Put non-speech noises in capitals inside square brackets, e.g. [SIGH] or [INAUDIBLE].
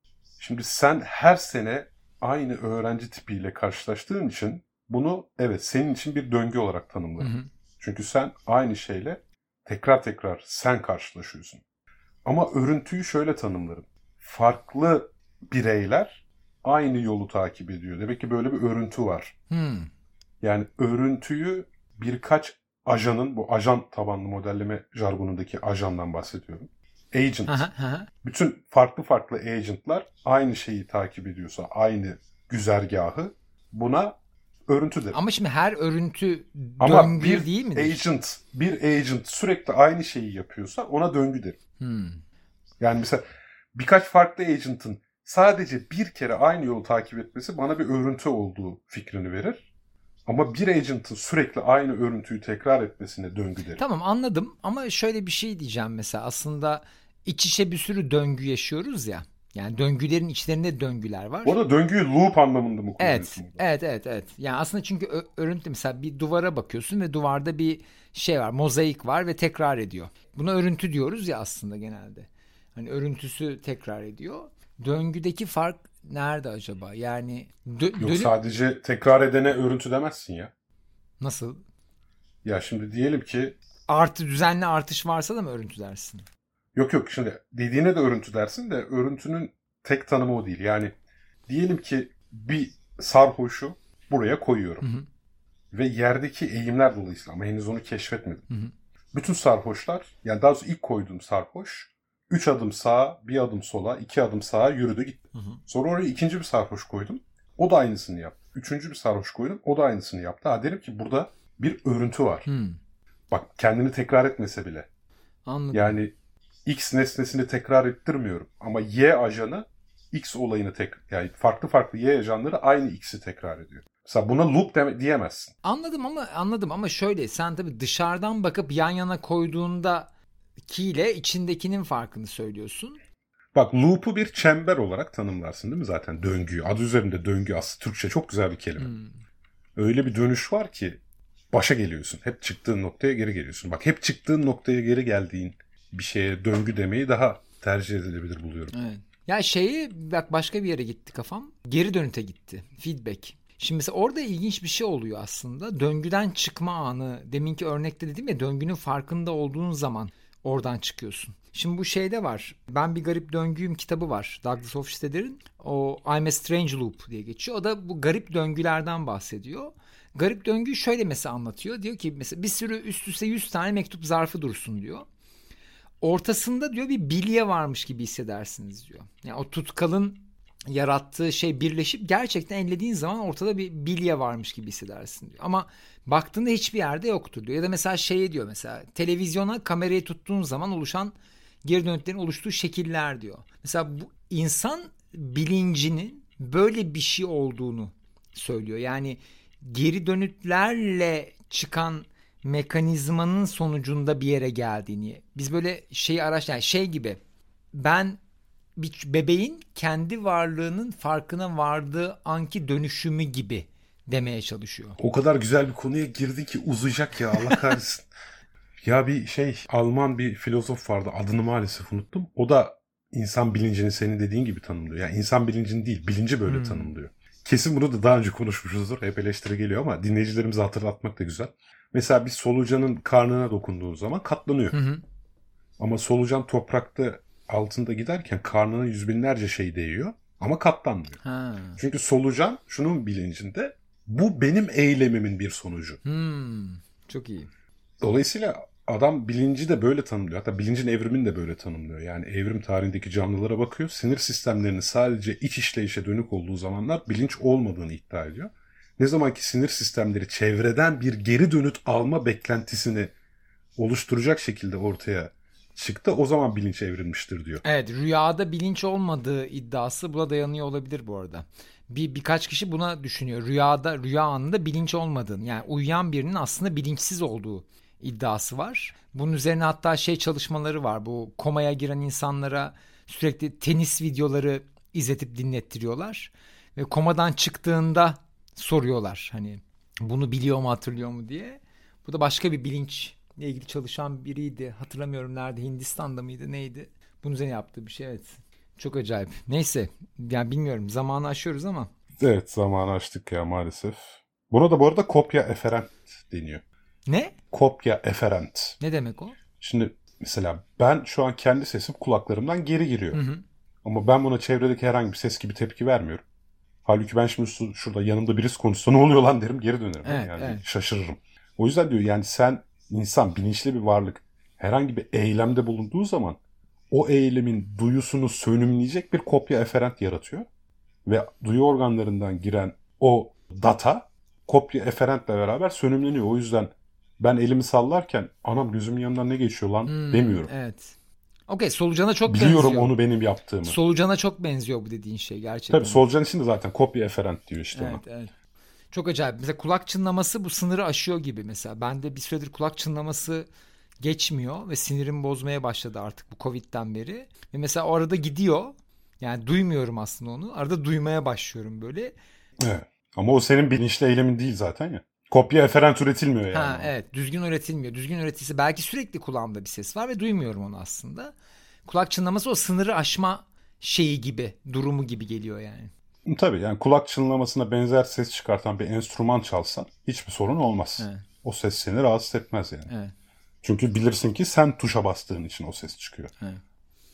Şimdi sen her sene aynı öğrenci tipiyle karşılaştığın için bunu evet senin için bir döngü olarak tanımlarım. Çünkü sen aynı şeyle tekrar tekrar sen karşılaşıyorsun. Ama örüntüyü şöyle tanımlarım. Farklı bireyler aynı yolu takip ediyor. Demek ki böyle bir örüntü var. Hmm. Yani örüntüyü birkaç ajanın, bu ajan tabanlı modelleme jargonundaki ajandan bahsediyorum. Agent. Aha, aha. Bütün farklı farklı agentlar aynı şeyi takip ediyorsa, aynı güzergahı buna örüntüdür. Ama şimdi her örüntü Ama döngü bir değil mi? agent, bir agent sürekli aynı şeyi yapıyorsa ona döngüdür. Hmm. Yani mesela birkaç farklı agent'ın sadece bir kere aynı yolu takip etmesi bana bir örüntü olduğu fikrini verir. Ama bir agent'ın sürekli aynı örüntüyü tekrar etmesine döngü derim. Tamam anladım ama şöyle bir şey diyeceğim mesela aslında iç içe bir sürü döngü yaşıyoruz ya. Yani döngülerin içlerinde döngüler var. Orada döngüyü loop anlamında mı kullanıyorsun? Evet, evet, evet, evet. Yani aslında çünkü örüntü mesela bir duvara bakıyorsun ve duvarda bir şey var, mozaik var ve tekrar ediyor. Buna örüntü diyoruz ya aslında genelde. Hani örüntüsü tekrar ediyor. Döngüdeki fark nerede acaba? Yani dö- Yok dönüp... sadece tekrar edene örüntü demezsin ya. Nasıl? Ya şimdi diyelim ki artı düzenli artış varsa da mı örüntü dersin? Yok yok şimdi dediğine de örüntü dersin de örüntünün tek tanımı o değil. Yani diyelim ki bir sarhoşu buraya koyuyorum. Hı hı. Ve yerdeki eğimler dolayısıyla ama henüz onu keşfetmedim. Hı hı. Bütün sarhoşlar yani daha doğrusu ilk koyduğum sarhoş 3 adım sağa, bir adım sola, iki adım sağa yürüdü gitti. Hı hı. Sonra oraya ikinci bir sarhoş koydum. O da aynısını yaptı. Üçüncü bir sarhoş koydum. O da aynısını yaptı. Ha derim ki burada bir örüntü var. Hı. Bak kendini tekrar etmese bile. Anladım. Yani X nesnesini tekrar ettirmiyorum. Ama Y ajanı X olayını tek yani farklı farklı Y ajanları aynı X'i tekrar ediyor. Mesela buna loop deme, diyemezsin. Anladım ama anladım ama şöyle sen tabii dışarıdan bakıp yan yana koyduğunda ile içindekinin farkını söylüyorsun. Bak loop'u bir çember olarak tanımlarsın değil mi zaten döngüyü. Adı üzerinde döngü aslında Türkçe çok güzel bir kelime. Hmm. Öyle bir dönüş var ki başa geliyorsun. Hep çıktığın noktaya geri geliyorsun. Bak hep çıktığın noktaya geri geldiğin bir şeye döngü demeyi daha tercih edilebilir buluyorum. Evet. Ya şeyi bak başka bir yere gitti kafam. Geri dönüte gitti. Feedback. Şimdi mesela orada ilginç bir şey oluyor aslında. Döngüden çıkma anı. Deminki örnekte dedim ya döngünün farkında olduğun zaman oradan çıkıyorsun. Şimdi bu şeyde var. Ben bir garip döngüyüm kitabı var. Douglas Hofstadter'in. O I'm a Strange Loop diye geçiyor. O da bu garip döngülerden bahsediyor. Garip döngüyü şöyle mesela anlatıyor. Diyor ki mesela bir sürü üst üste 100 tane mektup zarfı dursun diyor ortasında diyor bir bilye varmış gibi hissedersiniz diyor. Yani o tutkalın yarattığı şey birleşip gerçekten ellediğin zaman ortada bir bilye varmış gibi hissedersin diyor. Ama baktığında hiçbir yerde yoktur diyor. Ya da mesela şey diyor mesela televizyona kamerayı tuttuğun zaman oluşan geri dönütlerin oluştuğu şekiller diyor. Mesela bu insan bilincinin böyle bir şey olduğunu söylüyor. Yani geri dönütlerle çıkan mekanizmanın sonucunda bir yere geldiğini. Biz böyle şeyi araş yani şey gibi ben bir bebeğin kendi varlığının farkına vardığı anki dönüşümü gibi demeye çalışıyor. O kadar güzel bir konuya girdin ki uzayacak ya Allah kahretsin. [LAUGHS] ya bir şey Alman bir filozof vardı adını maalesef unuttum. O da insan bilincini senin dediğin gibi tanımlıyor. Yani insan bilincini değil bilinci böyle hmm. tanımlıyor. Kesin bunu da daha önce konuşmuşuzdur. Hep eleştiri geliyor ama dinleyicilerimize hatırlatmak da güzel. Mesela bir solucanın karnına dokunduğun zaman katlanıyor. Hı hı. Ama solucan toprakta altında giderken karnına yüz binlerce şey değiyor ama katlanmıyor. Ha. Çünkü solucan şunun bilincinde bu benim eylemimin bir sonucu. Hmm, çok iyi. Dolayısıyla adam bilinci de böyle tanımlıyor. Hatta bilincin evrimini de böyle tanımlıyor. Yani evrim tarihindeki canlılara bakıyor. Sinir sistemlerinin sadece iç işleyişe dönük olduğu zamanlar bilinç olmadığını iddia ediyor ne zamanki sinir sistemleri çevreden bir geri dönüt alma beklentisini oluşturacak şekilde ortaya çıktı o zaman bilinç evrilmiştir diyor. Evet rüyada bilinç olmadığı iddiası buna dayanıyor olabilir bu arada. Bir birkaç kişi buna düşünüyor. Rüyada rüya anında bilinç olmadığını yani uyuyan birinin aslında bilinçsiz olduğu iddiası var. Bunun üzerine hatta şey çalışmaları var. Bu komaya giren insanlara sürekli tenis videoları izletip dinlettiriyorlar. Ve komadan çıktığında soruyorlar hani bunu biliyor mu hatırlıyor mu diye. Bu da başka bir bilinçle ilgili çalışan biriydi. Hatırlamıyorum nerede Hindistan'da mıydı neydi. Bunun üzerine yaptığı bir şey evet. Çok acayip. Neyse yani bilmiyorum zamanı aşıyoruz ama. Evet zamanı aştık ya maalesef. Buna da bu arada kopya eferent deniyor. Ne? Kopya eferent. Ne demek o? Şimdi mesela ben şu an kendi sesim kulaklarımdan geri giriyor. Hı hı. Ama ben buna çevredeki herhangi bir ses gibi tepki vermiyorum. Halbuki ben şimdi şurada yanımda birisi konuşsa ne oluyor lan derim geri dönerim. Evet, yani evet. şaşırırım. O yüzden diyor yani sen insan bilinçli bir varlık herhangi bir eylemde bulunduğu zaman o eylemin duyusunu sönümleyecek bir kopya eferent yaratıyor. Ve duyu organlarından giren o data kopya eferentle beraber sönümleniyor. O yüzden ben elimi sallarken anam gözümün yanından ne geçiyor lan hmm, demiyorum. Evet. Okey solucana çok Biliyorum benziyor. Biliyorum onu benim yaptığımı. Solucana çok benziyor bu dediğin şey gerçekten. Tabii solucan için de zaten kopya eferent diyor işte evet, ona. Evet. Çok acayip. Mesela kulak çınlaması bu sınırı aşıyor gibi mesela. Ben de bir süredir kulak çınlaması geçmiyor ve sinirim bozmaya başladı artık bu Covid'den beri. Ve mesela o arada gidiyor. Yani duymuyorum aslında onu. Arada duymaya başlıyorum böyle. Evet. Ama o senin bilinçli eylemin değil zaten ya. Kopya eferent üretilmiyor yani. Ha, evet düzgün üretilmiyor. Düzgün üretilse belki sürekli kulağımda bir ses var ve duymuyorum onu aslında. Kulak çınlaması o sınırı aşma şeyi gibi, durumu gibi geliyor yani. Tabii yani kulak çınlamasına benzer ses çıkartan bir enstrüman çalsan hiçbir sorun olmaz. Evet. O ses seni rahatsız etmez yani. Evet. Çünkü bilirsin ki sen tuşa bastığın için o ses çıkıyor. Evet.